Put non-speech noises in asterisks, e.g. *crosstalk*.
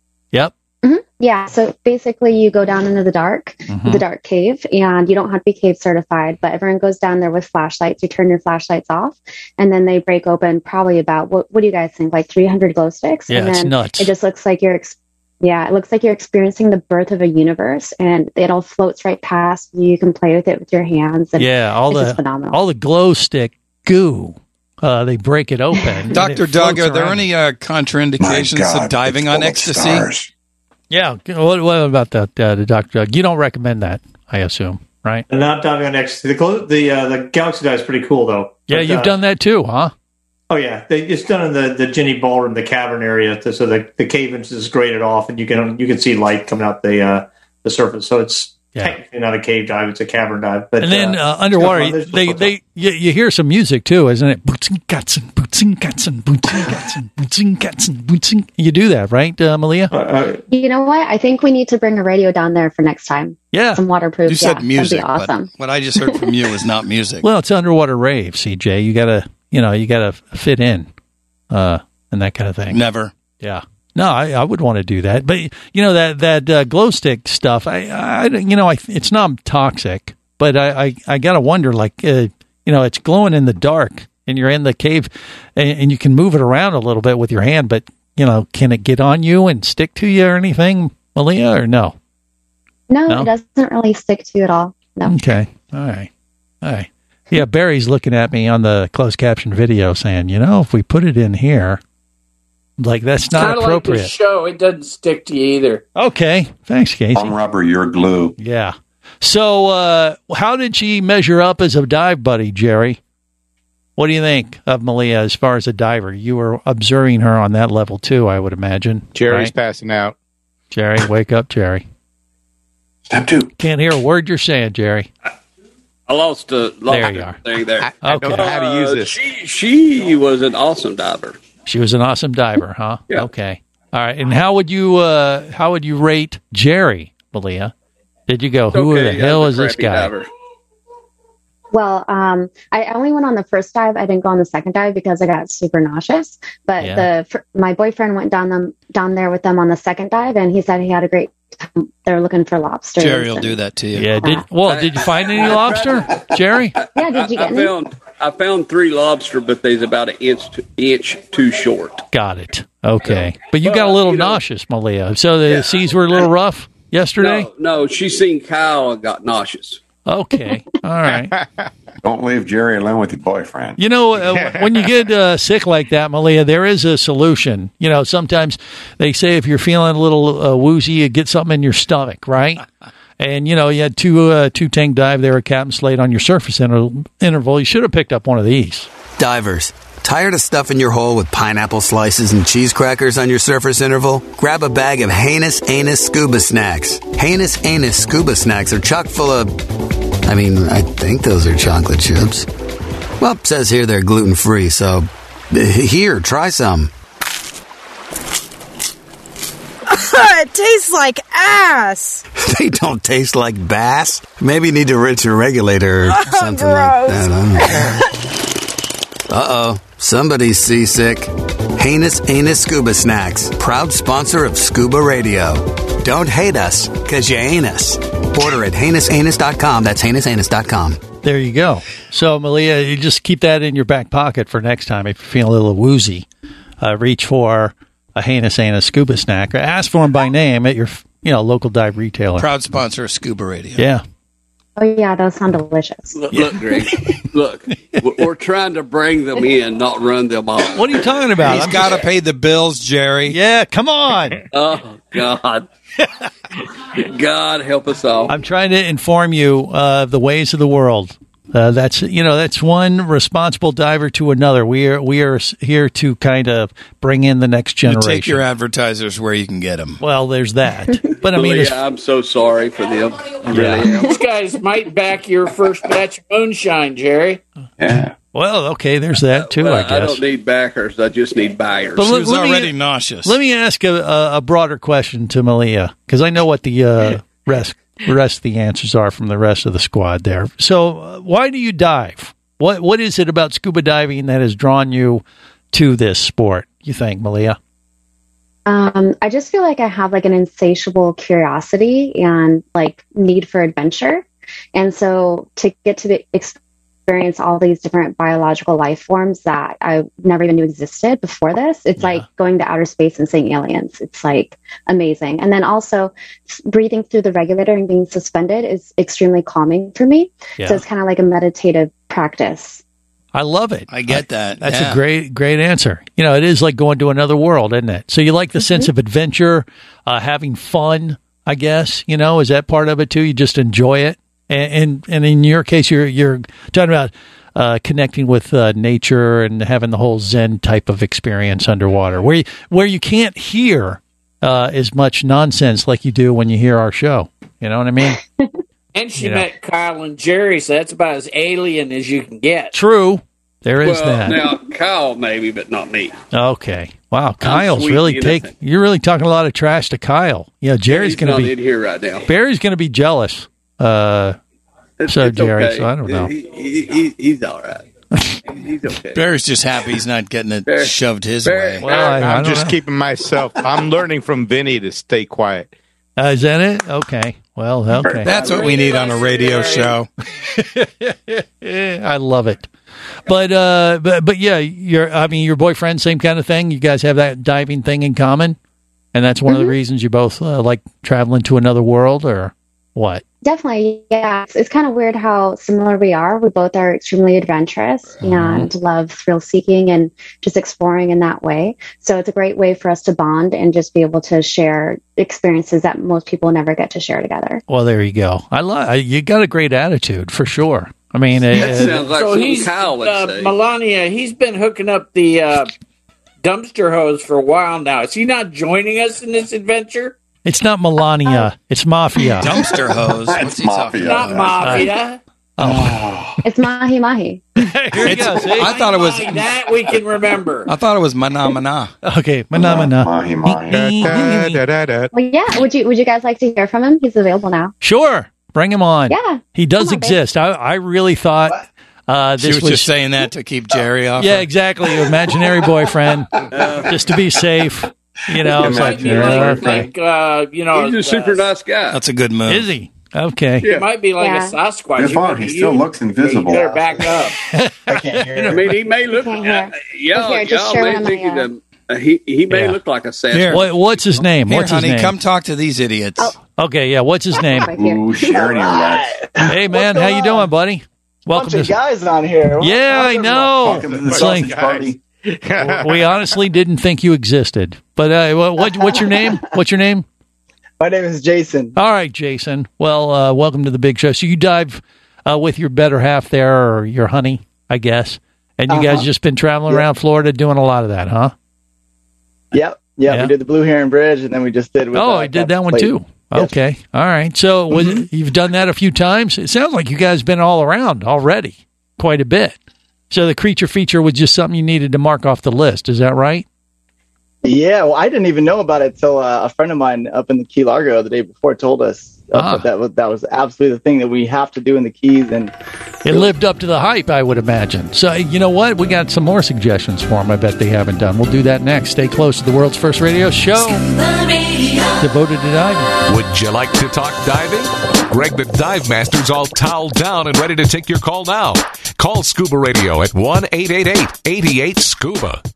Yep. hmm Yeah. So basically, you go down into the dark, Mhm. the dark cave, and you don't have to be cave certified, but everyone goes down there with flashlights. You turn your flashlights off, and then they break open probably about what? What do you guys think? Like 300 glow sticks? Yeah, and it's then nuts. It just looks like you're. Ex- yeah, it looks like you're experiencing the birth of a universe, and it all floats right past you. You can play with it with your hands. And Yeah, all it's just the all the glow stick goo. Uh, they break it open. and it Dr. Doug, floats are there around. any uh, contraindications to diving on ecstasy? Yeah. What, what about that, uh, the Dr. Doug? You don't recommend that, I assume, right? And not diving on ecstasy. The glo- the uh, the Galaxy Dive is pretty cool though. Yeah, But, you've uh, done that too, huh? Oh yeah, they, it's done in the the Ginny Ballroom, the cavern area. th- So the the cave entrance is graded off, and you can you can see light coming out the uh, the surface. So it's technically not a cave dive; it's a cavern dive. But and then uh, it's got underwater, fun. they they you, you hear some music too, isn't it? Bootsing, gatsing, bootsing, gatsing, bootsing, gatsing, bootsing, gatsing, bootsing. You do that, right, uh, Malia? You know what? I think we need to bring a radio down there for next time. Yeah. Some waterproof. You said yeah, music, That'd be awesome. but what I just heard from you was not music. well, it's underwater rave, CJ. You gotta, you know, you gotta fit in, uh, and that kind of thing. Never. Yeah. No, I, I would want to do that, but you know that that uh, glow stick stuff. I, I you know, I, it's not toxic, but I, I, I gotta wonder, like, uh, you know, it's glowing in the dark, and you're in the cave, and, and you can move it around a little bit with your hand, but you know, can it get on you and stick to you or anything, Malia, or no? No, No? it doesn't really stick to you at all. No. Okay. All right. All right. Yeah, Barry's looking at me on the closed caption video saying, you know, if we put it in here, like that's not Kinda Like appropriate. this show it doesn't stick to you either. okay. Thanks, Casey. I'm rubber, you're glue. Yeah. So, uh, how did she measure up as a dive buddy, Jerry? What do you think of Malia as far as a diver? You were observing her on that level too, I would imagine. *laughs* Jerry's right? passing out. Jerry, wake up, Jerry. Step two. Can't hear a word you're saying, Jerry. I lost the lost There you are. thing there. I don't Okay. know how to use Uh, this. She, she was an awesome diver. She was an awesome diver, huh? Okay. All right. And how would you uh how would you rate Jerry, Malia? Did you go, who the Okay, hell I'm a is this crappy guy? diver. Well, um, I I only went on the first dive. I didn't go on the second dive because I got super nauseous. But Yeah. the fir- my boyfriend went down them down there with them on the second dive, and he said he had a great time. They're looking for lobsters. Jerry will do that to you. Yeah, did well, did you find any lobster, *laughs* Jerry? Yeah, did you I, get I any? found I found three lobster, but they's about an inch to, inch too short. Got it. Okay. But you got a little nauseous, Malia. So the seas were a little rough yesterday? No, no, she seen Kyle and got nauseous. Okay. All right. Don't leave Jerry alone with your boyfriend. You know, uh, when you get uh, sick like that, Malia, there is a solution. You know, sometimes they say if you're feeling a little uh, woozy, you get something in your stomach, right? And you know, you had two uh, two tank dive there, a captain slate on your surface inter- interval. You should have picked up one of these. Divers, tired of stuffing your hole with pineapple slices and cheese crackers on your surface interval? Grab a bag of heinous anus scuba snacks. Heinous anus scuba snacks are chock full of. I mean, I think those are chocolate chips. Well, it says here they're gluten free, so *laughs* here, try some. *laughs* it tastes like ass. *laughs* They don't taste like bass. Maybe you need to rinse your regulator or Oh, something like that. Uh oh, somebody's seasick. Heinous Anus Scuba Snacks, proud sponsor of Scuba Radio. Don't hate us, because you ain't us. Order at heinousanus.com. That's heinousanus.com. There you go. So, Malia, you just keep that in your back pocket for next time if you feel a little woozy. Uh, reach for a heinous anus scuba snack or ask for them by name at your you know local dive retailer. Proud sponsor of Scuba Radio. Yeah. Oh yeah, those sound delicious. Look, look Greg. look, we're- we're trying to bring them in, not run them off. What are you talking about? He's got to *laughs* pay the bills, Jerry. Yeah, come on. Oh God, *laughs* God help us all. I'm trying to inform you uh, of the ways of the world. Uh, that's you know that's one responsible diver to another. We are we are s- here to kind of bring in the next You generation. take your advertisers where you can get them. well, there's that. But I mean, it's- Malia, Oh, I'm so sorry for them. I really am. These guys might back your first batch of moonshine, Jerry. well, okay, there's that too. Well, I guess. don't need backers. I just need buyers. But let- let me- Let me ask a, a, a broader question to Malia because I know what the uh, rest rest of the answers are from the rest of the squad there. So, uh, why do you dive? What what is it about scuba diving that has drawn you to this sport? You think, Malia? Um, I just feel like I have like an insatiable curiosity and like need for adventure. And so to get to the experience all these different biological life forms that I never even knew existed before this, it's like going to outer space and seeing aliens. It's like amazing. And then also s- breathing through the regulator and being suspended is extremely calming for me. Yeah. So it's kind of like a meditative practice. I love it. I get that. That's yeah. a great great answer. You know, it is like going to another world, isn't it? So you like the sense of adventure, uh, having fun. I guess you know is that part of it too. You just enjoy it, and and, and in your case, you're you're talking about uh, connecting with uh, nature and having the whole Zen type of experience underwater, where you, where you can't hear uh, as much nonsense like you do when you hear our show. You know what I mean? And she You know. met Kyle and Jerry, so that's about as alien as you can get. True. There is well, that. now Kyle maybe, but not me. Okay. Wow, Kyle's sweet really innocent. take. You're really talking a lot of trash to Kyle. Yeah, Jerry's He's going not to be in here right now. Barry's going to be jealous. Uh, so It's Jerry, okay. so I don't know. He, he- he- he's all right. *laughs* He's okay. Barry's just happy he's not getting it Barry- shoved his Barry- way. Well, I- I I'm don't just know. keeping myself. I'm learning from Vinny to stay quiet. Uh, is that it? Okay. Well, okay. That's what we need on a radio show. Eh, *laughs* I love it. But uh, but but yeah, your I mean your boyfriend, same kind of thing. You guys have that diving thing in common, and that's one Mm-hmm. of the reasons you both uh, like traveling to another world or what? Definitely, yeah. It's, it's kind of weird how similar we are. We both are extremely adventurous and love thrill seeking and just exploring in that way. So it's a great way for us to bond and just be able to share experiences that most people never get to share together. Well, there you go. I love you. Got a great attitude for sure. I mean, That uh, sounds like so something he's Kyle would uh, say. Melania. He's been hooking up the uh, dumpster hose for a while now. Is he not joining us in this adventure? it's not Melania. It's mafia. *laughs* Dumpster hose. What's he talking Oh. Not about? mafia. Oh. It's mahi mahi. It's- I thought it was. that we can remember. I thought it was mana mana. Okay, mana Oh, Mahi mana. Well, yeah. Would you Would you guys like to hear from him? He's available now. Sure, bring him on. Yeah. he does exist. I, I really thought uh, She this was, just saying that to keep Jerry off. yeah, exactly. Your imaginary *laughs* boyfriend, just to be safe. You know, it's like, Imaginary yeah, Like, okay. like uh, you know, He's a uh, super nice guy. That's a good move. is he? Okay. He might be like Yeah. a Sasquatch. You're fine. might He be still you. looks invisible. You better back up. *laughs* I mean, he may look. Can't hear. Yeah, uh, Okay, just y'all share may one of think my, he's a Uh, he he may Yeah. look like a sad. Here. What- what's his name? Here, What's his honey, name? Oh. come talk to these idiots. Okay, yeah. What's his name? Ooh, Sharon, Hey man, how you doing, buddy? Welcome bunch of to. guys on here. Yeah, I know. It's like- party. we honestly didn't think you existed, but uh, what, what what's your name? What's your name? My name is Jason. All right, Jason. Well, uh, welcome to the big show. So you dive uh, with your better half there, or your honey, I guess, and you guys Uh-huh. just been traveling Yeah. around Florida doing a lot of that, huh? Yep. Yeah, we did the Blue Heron Bridge, and then we just did. With, Oh, uh, I did that Captain one Slate. too. Okay, all right. So was it- you've done that a few times. It sounds like you guys been all around already, quite a bit. So the creature feature was just something you needed to mark off the list. Is that right? Yeah, well, I didn't even know about it till uh, a friend of mine up in the Key Largo the day before told us uh, Ah. that was that was absolutely the thing that we have to do in the Keys, and It lived up to the hype, I would imagine. So, you know what? We got some more suggestions for them. I bet they haven't done. We'll do that next. Stay close to the world's first radio show devoted to diving. Would you like to talk diving? Greg the Dive Master's all toweled down and ready to take your call now. Call Scuba Radio at 1 888 88 Scuba.